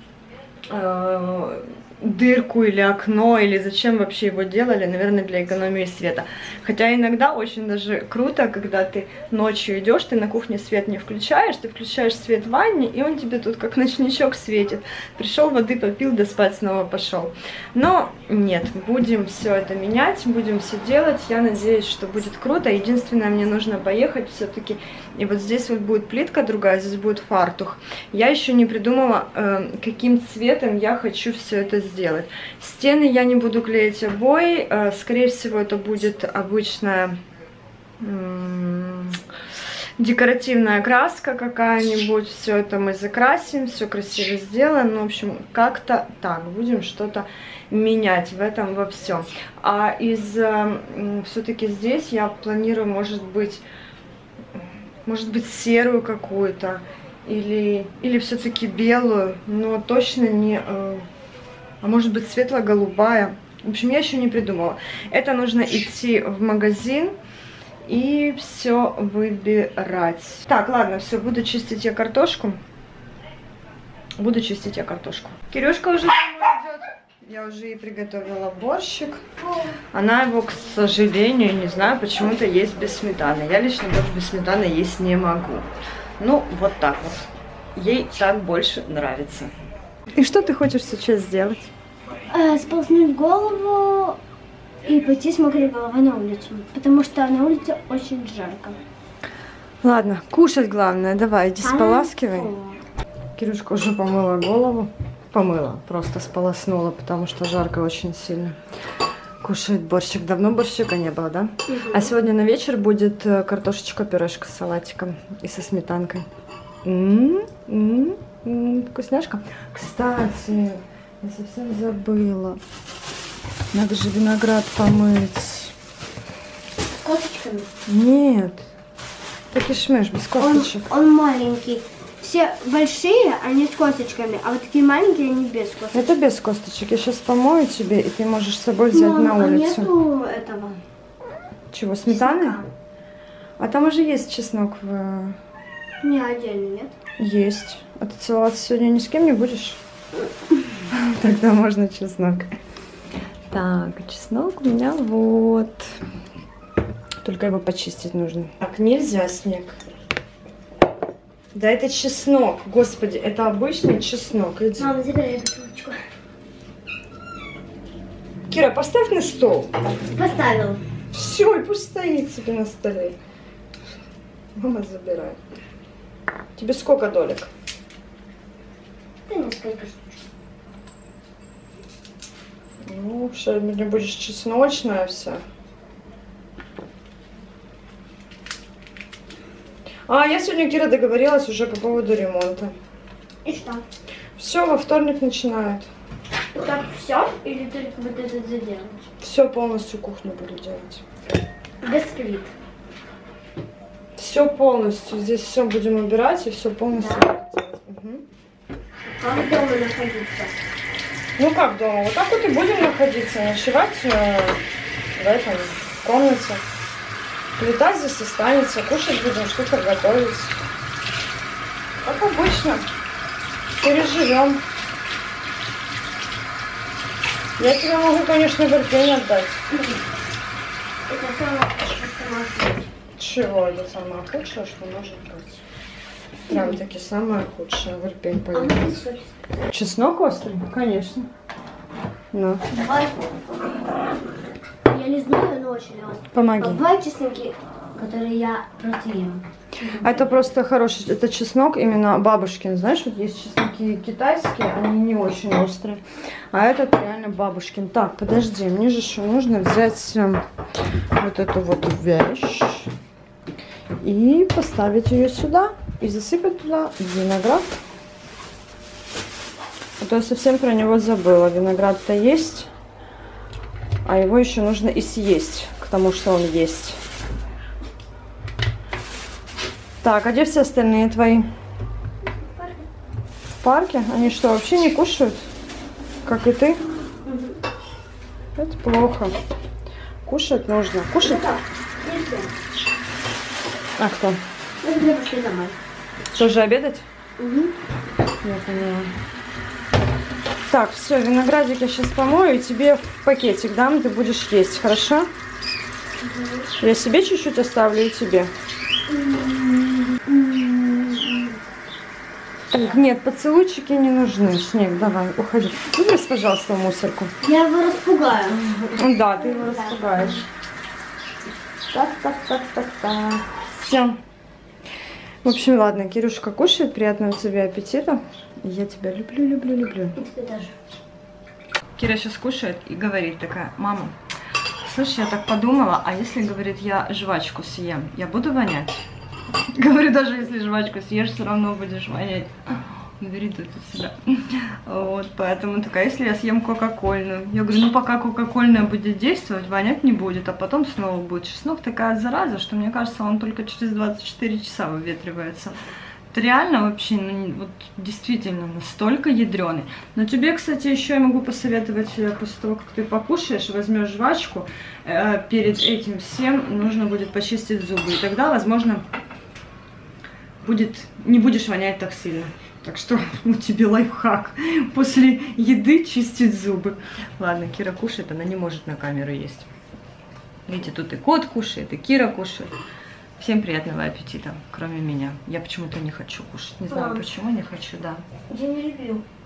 э, дырку или окно, или зачем вообще его делали, наверное, для экономии света. Хотя иногда очень даже круто, когда ты ночью идешь, ты на кухне свет не включаешь, ты включаешь свет в ванне, и он тебе тут как ночничок светит. Пришел, воды попил, да спать снова пошел. Но нет, будем все это менять, будем все делать. Я надеюсь, что будет круто. Единственное, мне нужно поехать все-таки. И вот здесь вот будет плитка другая, здесь будет фартух. Я еще не придумала, э, каким цветом я хочу все это сделать. Стены я не буду клеить обои, э, скорее всего это будет обычная декоративная краска какая-нибудь, все это мы закрасим, все красиво сделаем, ну, в общем, как-то так, будем что-то менять в этом во всем. А из, э, все-таки здесь я планирую, может быть, может быть, серую какую-то, или, или все-таки белую, но точно не э, а может быть светло-голубая. В общем, я еще не придумала. Это нужно идти в магазин и все выбирать. Так, ладно, все, буду чистить я картошку. Буду чистить я картошку. Кирюшка уже идет. Я уже ей приготовила борщик. Она его, к сожалению, не знаю, почему-то есть без сметаны. Я лично борщ без сметаны есть не могу. Ну, вот так вот. ей так больше нравится. И что ты хочешь сейчас сделать? Э, сполоснуть голову и пойти с мокрой головой на улицу, потому что на улице очень жарко. Ладно, кушать главное. Давай, иди споласкивай. О, Кирюшка уже помыла голову. Помыла, просто сполоснула, потому что жарко очень сильно. Кушает борщик. Давно борщика не было, да? А сегодня на вечер будет э, картошечка-пюрешка с салатиком и со сметанкой. М, м, м, Вкусняшка. Кстати, я совсем забыла. Надо же виноград помыть. С косточками. Нет. Так и шмеш, без Он, косточек. он маленький. Все большие, они с косточками, а вот такие маленькие, они без косточек. Это без косточек. Я сейчас помою тебе, и ты можешь с собой взять Мам, на а улицу. нету этого. Чего, сметаны? чеснока? А там уже есть чеснок в... Не, отдельно, нет? Есть. А ты целоваться сегодня ни с кем не будешь? Тогда можно чеснок. Так, чеснок у меня вот. Только его почистить нужно. Так, нельзя снег. Да это чеснок. Господи, это обычный чеснок. Иди. Мама, забирай бутылочку. Кира, поставь на стол. Поставил. Все, и пусть стоит себе на столе. Мама, забирай. Тебе сколько долек? Да несколько штук. Ну, что, мне будешь чесночная вся. А, я сегодня, Кира, договорилась уже по поводу ремонта. И что? Все, во вторник начинают. Так все? Или только вот этот заделать? Все полностью кухню буду делать. Плит. Все полностью. Здесь все будем убирать и все полностью Да? Как дома находиться? Ну как дома? Вот так вот и будем находиться, ночевать э, в этом в комнате. Плита здесь останется, кушать будем, что-то готовить. Как обычно. Переживем. Я тебе могу, конечно, вертень отдать. Чего это самое худшее, что может быть? Прям таки самое худшее. Ну, соль. Чеснок острый? Конечно. Ну, Давай. Знаю, но очень острый. помоги. Бывают чесноки, которые я просто ем. Это просто хороший, это чеснок именно бабушкин. Знаешь, вот есть чесноки китайские, они не очень острые. А этот реально бабушкин. Так, подожди, мне же еще нужно взять эм, вот эту вот вещь и поставить ее сюда и засыпать туда виноград. А то я совсем про него забыла. Виноград-то есть, а его еще нужно и съесть, к тому, что он есть. Так, а где все остальные твои? В парке? Они что, вообще не кушают? Как и ты? Это плохо. Кушать нужно. Кушать? А кто? Тоже обедать? Угу. Я поняла. Так, все, виноградик я сейчас помою и тебе в пакетик дам, ты будешь есть, хорошо? Я себе чуть-чуть оставлю и тебе. Так, нет, поцелуйчики не нужны. Снег, давай, уходи. Выбрось, пожалуйста, мусорку. Я его распугаю. Да, ты его распугаешь. Так, так, так, так, так. Все. В общем, ладно, Кирюшка кушает. Приятного тебе аппетита. Я тебя люблю, люблю, люблю. И тебе тоже. Кира сейчас кушает и говорит такая, мама, слышь, я так подумала, а если, говорит, я жвачку съем, я буду вонять? Говорю, даже если жвачку съешь, все равно будешь вонять. Убери тут от себя. Вот, поэтому такая, если я съем кока-кольную. Я говорю, ну пока кока-кольная будет действовать, вонять не будет, а потом снова будет. Чеснок такая зараза, что мне кажется, он только через 24 часа выветривается. Реально вообще, ну, вот действительно настолько ядреный. Но тебе, кстати, еще я могу посоветовать, э, после того, как ты покушаешь, возьмешь жвачку, э, перед этим всем нужно будет почистить зубы. И тогда, возможно, будет, не будешь вонять так сильно. Так что у тебя лайфхак. После еды чистить зубы. Ладно, Кира кушает, она не может на камеру есть. Видите, тут и кот кушает, и Кира кушает. Всем приятного аппетита, кроме меня. Я почему-то не хочу кушать. Не знаю, Мам. почему не хочу, да. Я не люблю.